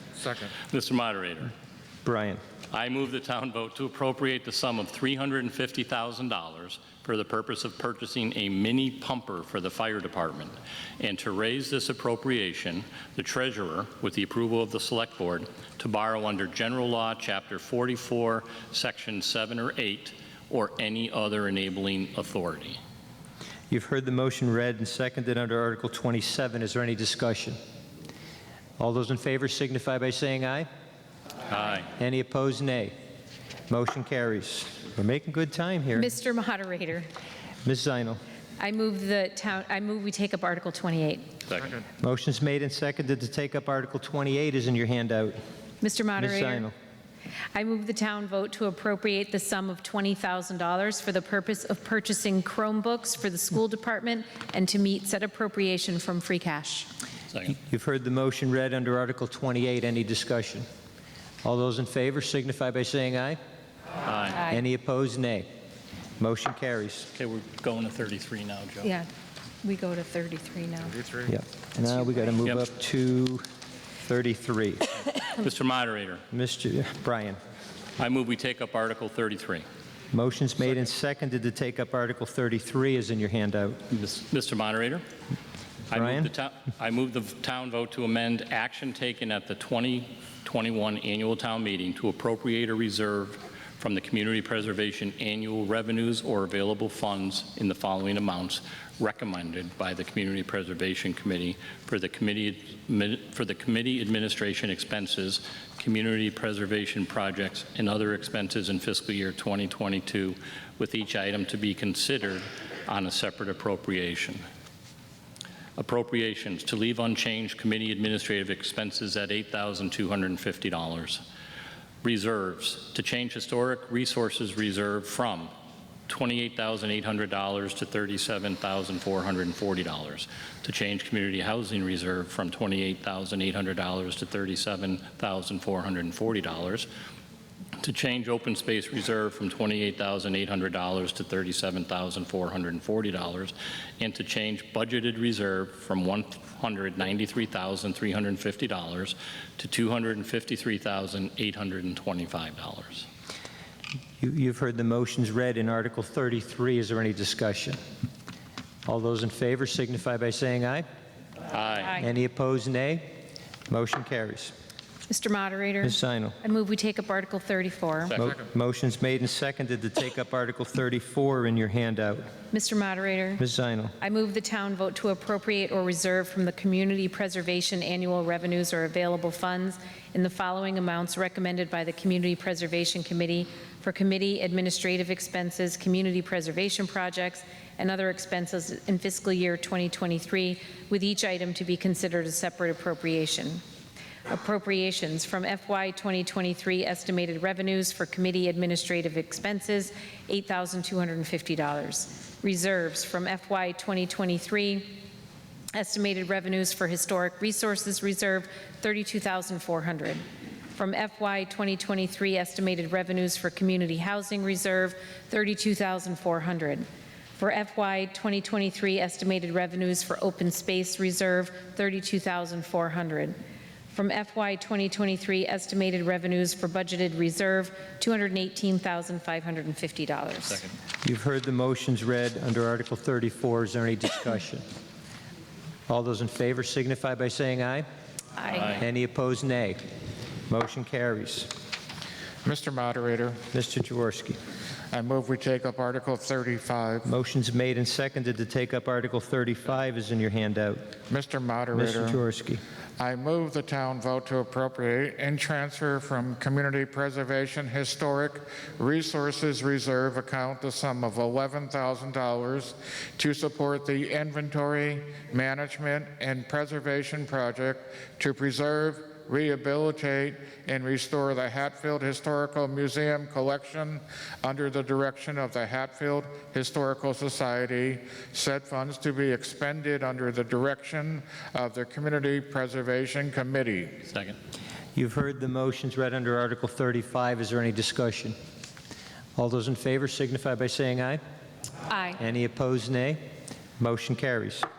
Second. Mr. Moderator, Brian, I move the town vote to appropriate the sum of $350,000 for the purpose of purchasing a mini pumper for the fire department, and to raise this appropriation, the treasurer, with the approval of the select board, to borrow under general law, Chapter 44, Section 7 or 8, or any other enabling authority. you've heard the motion read and seconded under Article 27. Is there any discussion? All those in favor signify by saying aye. Aye. Any opposed, nay. Motion carries. We're making good time here. Ms. Mr. Moderator, Zinal, I move the town, I move we take up Article 28. Second. motion's made and seconded to take up Article 28 is in your handout. Mr. Ms. Moderator, Zinal, I move the town vote to appropriate the sum of $20,000 for the purpose of purchasing Chromebooks for the school department and to meet said appropriation from free cash. Second. you've heard the motion read under Article 28. Any discussion? All those in favor signify by saying aye. Aye. Any opposed, nay. Motion carries. Okay, we're going to 33 now, Joe. Yeah, we go to 33 now. Yep. Now we got to move Yep. up to 33. Mr. Moderator, Mr. Brian, I move we take up Article 33. motion's made and seconded to take up Article 33 is in your handout. Mis- Mr. Moderator? I move Brian? the to- I move the town vote to amend action taken at the 2021 annual town meeting to appropriate a reserve from the community preservation annual revenues or available funds in the following amounts recommended by the Community Preservation Committee for the committee, admi- for the committee administration expenses, community preservation projects, and other expenses in fiscal year 2022, with each item to be considered on a separate appropriation. Appropriations, to leave unchanged committee administrative expenses at $8,250. Reserves, to change historic resources reserve from $28,800 to $37,440. To change community housing reserve from $28,800 to $37,440 to change open space reserve from $28,800 to $37,440, and to change budgeted reserve from $193,350 to $253,825. You- You've heard the motions read in Article 33. Is there any discussion? All those in favor signify by saying aye. Aye. Any opposed, nay. Motion carries. Mr. Moderator, Ms. Zinal. I move we take up Article 34. Second. mo- Motion's made and seconded to take up Article 34 in your handout. Mr. Moderator, Ms. Zinal. I move the town vote to appropriate or reserve from the community preservation annual revenues or available funds in the following amounts recommended by the Community Preservation Committee for committee administrative expenses, community preservation projects, and other expenses in fiscal year 2023, with each item to be considered a separate appropriation. Appropriations from FY 2023 estimated revenues for committee administrative expenses, $8,250. Reserves from FY 2023 estimated revenues for historic resources reserve, $32,400. From FY 2023 estimated revenues for community housing reserve, $32,400. For FY 2023 estimated revenues for open space reserve, $32,400. From FY 2023 estimated revenues for budgeted reserve, $218,550. You've heard the motions read under Article 34. Is there any discussion? All those in favor signify by saying aye. Aye. Any opposed, nay. Motion carries. Mr. Moderator, Mr. Jaworski. I move we take up Article 35. Motion's made and seconded to take up Article 35 is in your handout. Mr. Mr. Moderator, Jaworski. I move the town vote to appropriate and transfer from Community Preservation Historic Resources Reserve account the sum of $11,000 to support the inventory, management, and preservation project to preserve, rehabilitate, and restore the Hatfield Historical Museum collection under the direction of the Hatfield Historical Society, said funds to be expended under the direction of the Community Preservation Committee. Second. You've heard the motions read under Article 35. Is there any discussion? All those in favor signify by saying aye. Aye. Any opposed, nay. Motion carries.